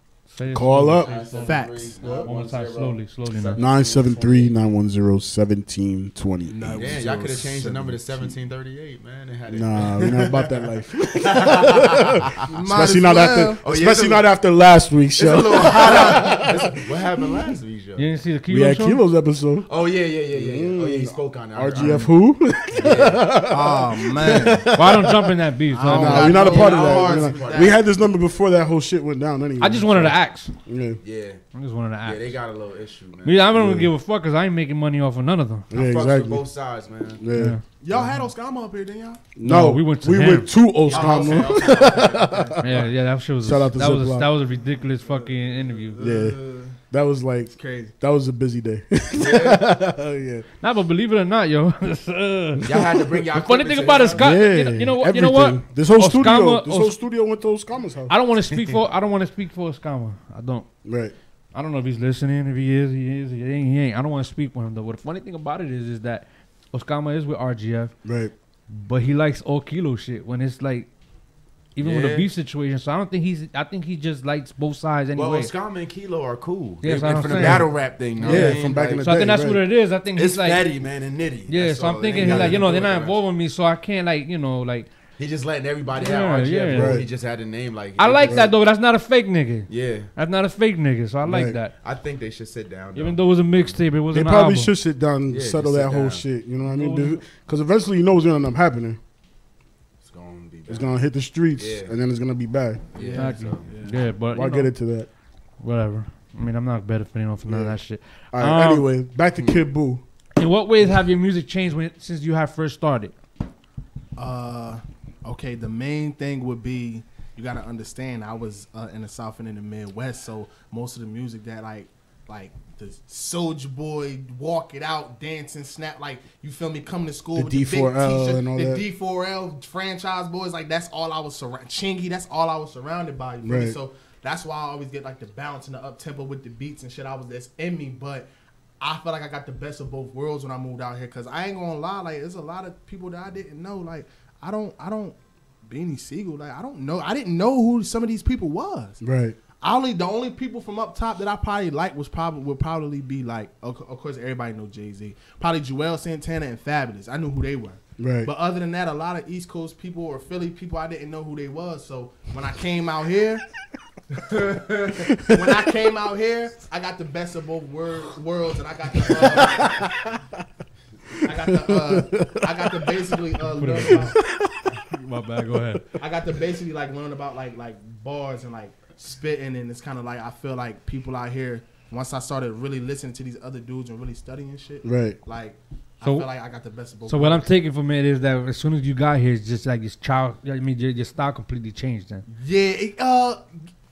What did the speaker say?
Call up. say it slowly. Facts. One more time, slowly, slowly 973-910-1728. Yeah, y'all could have changed the number to 1738, man. It had it. Nah, we're not about that life. Especially not well. after, Oh, yeah, especially not after oh, last week's show. little hot. It's- what happened last week, show? You didn't see the We had show? Kilo's episode. Oh yeah, yeah, yeah, yeah, yeah. Oh yeah, he mm. spoke on it. I heard- I RGF remember. who? Oh man. Well, I don't jump in that beef. So I Nah, got we're not a part of that. want We're to not- see that. We had this number before that whole shit went down. Anyway, I just wanted to ask. Yeah, Yeah, I'm just wanted to yeah, they got a little issue, man. Me, I don't give a fuck because I ain't making money off of none of them. yeah, I fucks with exactly. both sides, man. Yeah. Yeah. Y'all had Oscama up here, didn't y'all? No, No, we went to we him. went to okay, Oscar. okay. Yeah, yeah, that shit was Shout a, out to that was a, that was a ridiculous fucking interview. Yeah, uh, that was like It's crazy. that was a busy day. yeah, Nah, but believe it or not, yo. Y'all had to bring y'all. The funny thing about it, Scott, yeah. you know, you know what? You know what? This whole studio, Oscama- this whole studio went to Oscama's house. I don't want to speak for. I don't want to speak for Oscama. I don't. Right. I don't know if he's listening. If he is, he is. He ain't. He ain't. I don't want to speak for him though. But the funny thing about it is, is that Oscama is with RGF, Right. but he likes all kilo shit when it's like, even with Yeah. a beef situation. So I don't think he's. I think he just likes both sides anyway. Well, anyway. Oscama and Kilo are cool. Yes, from the battle rap thing. know Yeah, I mean? from back in the so I think that's right. what it is. I think It's he's like. Fetty, man, and Nitty. Yeah, That's so I'm thinking he's like, you know, they're not do with involving me, so I can't like, you know, like. He just letting everybody Yeah, have RGF. yeah. bro. Right. He just had a name like. I like just- that though. That's not a fake nigga. Yeah, That's not a fake nigga. So I like Right. that. I think they should sit down. Even though. though it was a mixtape, it wasn't. They an probably album. should sit down and Yeah, settle just that sit whole shit. You know what I mean? Because eventually you know what's gonna end up happening. It's gonna be. It's bad. gonna hit the streets, Yeah. and then it's gonna be bad. Yeah, Exactly. so, Yeah, but Why you know, get into that? Whatever. I mean, I'm not benefiting off of none of that shit. All right. Um, anyway, back to Khidd Boo. In what ways have your music changed when, since you have first started? Uh, okay. The main thing would be you got to understand. I was uh, in the South and in the Midwest, so most of the music that like, like the Soulja Boy, walk it out, dancing, snap, like you feel me, coming to school The with the big D4L t-shirt, and all the that. D4L franchise boys, like that's all I was surrounded. Chingy, that's all I was surrounded by. You? Right. So that's why I always get like the bounce and the up tempo with the beats and shit. I was that's in me, but. I feel like I got the best of both worlds when I moved out here because I ain't gonna lie, like there's a lot of people that I didn't know. Like I don't, I don't, Beanie Sigel, like I don't know, I didn't know who some of these people was. Right. I only the only people from up top that I probably like was probably would probably be like, of, of course everybody know Jay Z, probably Juelz Santana and Fabolous. I knew who they were. Right. But other than that, a lot of East Coast people or Philly people, I didn't know who they was. So when I came out here, when I came out here, I got the best of both wor- worlds, and I got the, uh, I got the, uh, I got to basically uh, learn about, My bad. Go ahead. I got to basically like learn about like like bars and like spitting, and it's kind of like I feel like people out here. Once I started really listening to these other dudes and really studying shit, Right. like So- I feel like I got the best of both. So what I'm taking from it is that as soon as you got here, it's just like your child. I mean, your, your style completely changed. Then yeah, it, uh,